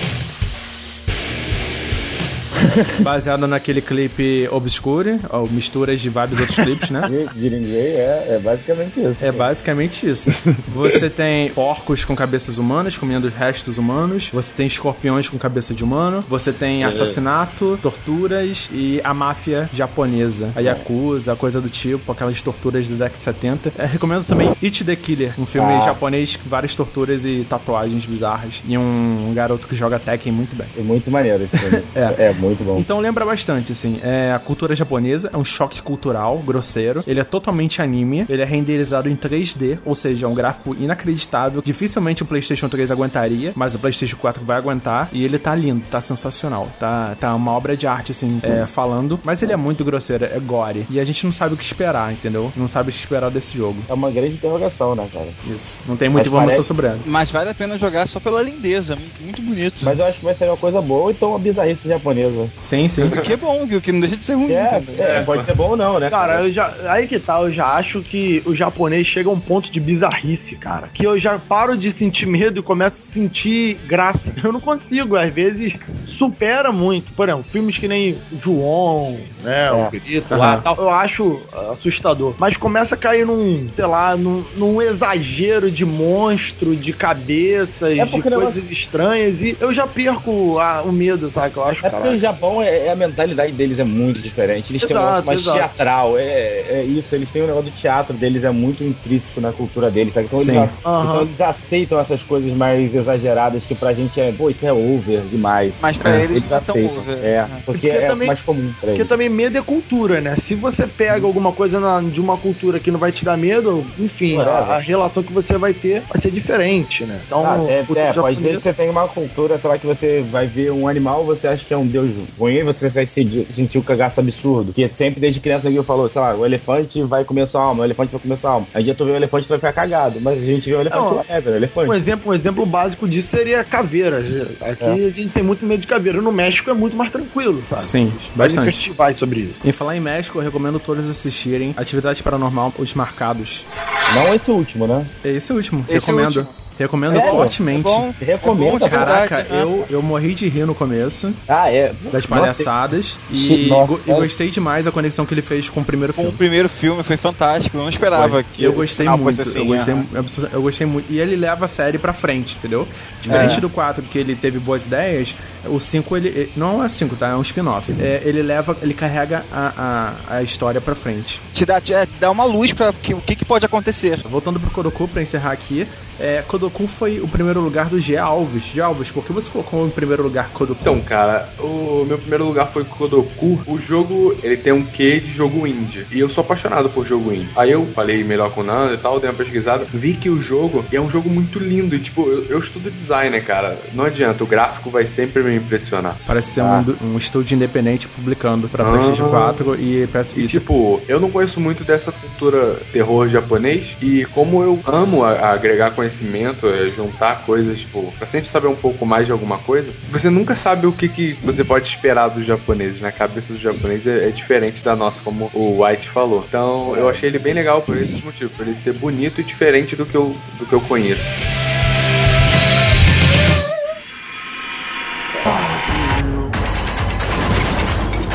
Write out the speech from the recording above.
Baseado naquele clipe Obscure, ou misturas de vários outros clipes, né? Jiren Grey é, é basicamente isso. É basicamente isso. Você tem porcos com cabeças humanas comendo os restos humanos. Você tem escorpiões com cabeça de humano. Você tem assassinato, torturas e a máfia japonesa. A Yakuza, coisa do tipo, aquelas torturas da década de 70. É, recomendo também It the Killer, um filme Ah. japonês com várias torturas e tatuagens bizarras. E um garoto que joga Tekken muito bem. É muito maneiro esse filme. É. é muito bom. Então lembra bastante, assim, é a cultura japonesa, é um choque cultural grosseiro. Ele é totalmente anime, ele é renderizado em 3D, ou seja, é um gráfico inacreditável. Dificilmente o PlayStation 3 aguentaria, mas o PlayStation 4 vai aguentar. E ele tá lindo, tá sensacional. Tá, tá uma obra de arte, assim, é, falando. Mas ele é muito grosseiro, é gore. E a gente não sabe o que esperar, entendeu? Não sabe o que esperar desse jogo. É uma grande interrogação, né, cara? Isso. Não tem muita Mas informação parece- sobre ela. Mas vale a pena jogar só pela lindeza, muito, muito bonito. Mas eu acho que vai ser uma coisa boa, então uma bizarrice japonesa. Sim, sim. Que é bom, que, que não deixa de ser ruim. É, também. é, pode ser bom ou não, né? Cara, eu já, aí que tá, eu já acho que o japonês chega a um ponto de bizarrice, cara. Que eu já paro de sentir medo e começo a sentir graça. Eu não consigo, às vezes supera muito. Por exemplo, filmes que nem João, né, o Grito lá tal, eu acho assustador. Mas começa a cair num, sei lá, num, num exagero de monstro, de cabeças, É de porque coisas negócio- estranhas e eu já perco a- o medo, sabe? Que eu acho, É porque o Ja- Japão é, é a mentalidade deles é muito diferente. Eles têm um Exato, negócio mais exato. teatral. É, é isso, eles têm um negócio do teatro deles, é muito intrínseco na cultura deles, sabe? Então, eles, então eles aceitam essas coisas mais exageradas que pra gente é, pô, isso é over demais. Mas pra É, eles é tão aceitam. over. É, porque, Porque é também- mais comum pra Porque eles. também medo é cultura, né? Se você pega alguma coisa na- de uma cultura que não vai te dar medo, enfim, a, a relação que você vai ter vai ser diferente, né? Então, Ah, é, é, pode que você tem uma cultura, sei lá, que você vai ver um animal, você acha que é um deus ruim, você vai se- sentir o cagaço absurdo. Que sempre desde criança alguém falou, sei lá, o elefante vai comer sua alma, o elefante vai comer sua alma. Aí dia tu vê o elefante, tu vai ficar cagado. Mas a gente vê o elefante, Não. é, velho, elefante. Um exemplo, um exemplo básico disso seria caveira. Aqui a gente tem muito medo de caveira. No México é muito mais tranquilo, sabe? Sim, bastante. festivais sobre isso. Em falar em México, eu recomendo todos assistirem Atividade Paranormal, Os Marcados. Não esse último, né? É esse último, Esse recomendo. último. Recomendo Sério? fortemente. É. Recomendo, É Caraca, verdade, né? eu, eu morri de rir no começo Ah, é. das Nossa, palhaçadas Che- e, nossa, go- e gostei demais da conexão que ele fez com o primeiro Com o filme. primeiro filme foi fantástico. Eu não esperava Foi. que eu gostei final muito, fosse assim. eu, gostei, absurda- eu gostei muito. E ele leva a série pra frente, entendeu? Diferente É. do 4, que ele teve boas ideias, o 5, ele. Não é 5, tá? É um spin-off. É, ele leva, ele carrega a, a, a história pra frente. Te dá, te dá uma luz pra que, o que, que pode acontecer. Voltando pro Kodoku, pra encerrar aqui, é, Kodoku foi o primeiro lugar do G. Alves. G. Alves, por que você colocou em primeiro lugar Kodoku? Então, cara, o meu primeiro lugar foi Kodoku. O jogo, ele tem um quê de jogo indie. E eu sou apaixonado por jogo indie. Aí eu falei melhor com o Nando e tal, dei uma pesquisada. Vi que o jogo é um jogo muito lindo. E, tipo, eu, eu estudo design, né, cara? Não adianta, o gráfico vai sempre me impressionar. Parece ser Ah. um, um estúdio independente publicando pra Ah. PlayStation 4 e PS E Vita. tipo, eu não conheço muito dessa cultura terror japonês e como eu amo a- a agregar conhecimento, é, juntar coisas, tipo, pra sempre saber um pouco mais de alguma coisa, você nunca sabe o que, que você pode esperar dos japoneses, né? A cabeça dos japoneses é, é diferente da nossa, como o White falou. Então, eu achei ele bem legal por esses motivos, por ele ser bonito e diferente do que eu, do que eu conheço.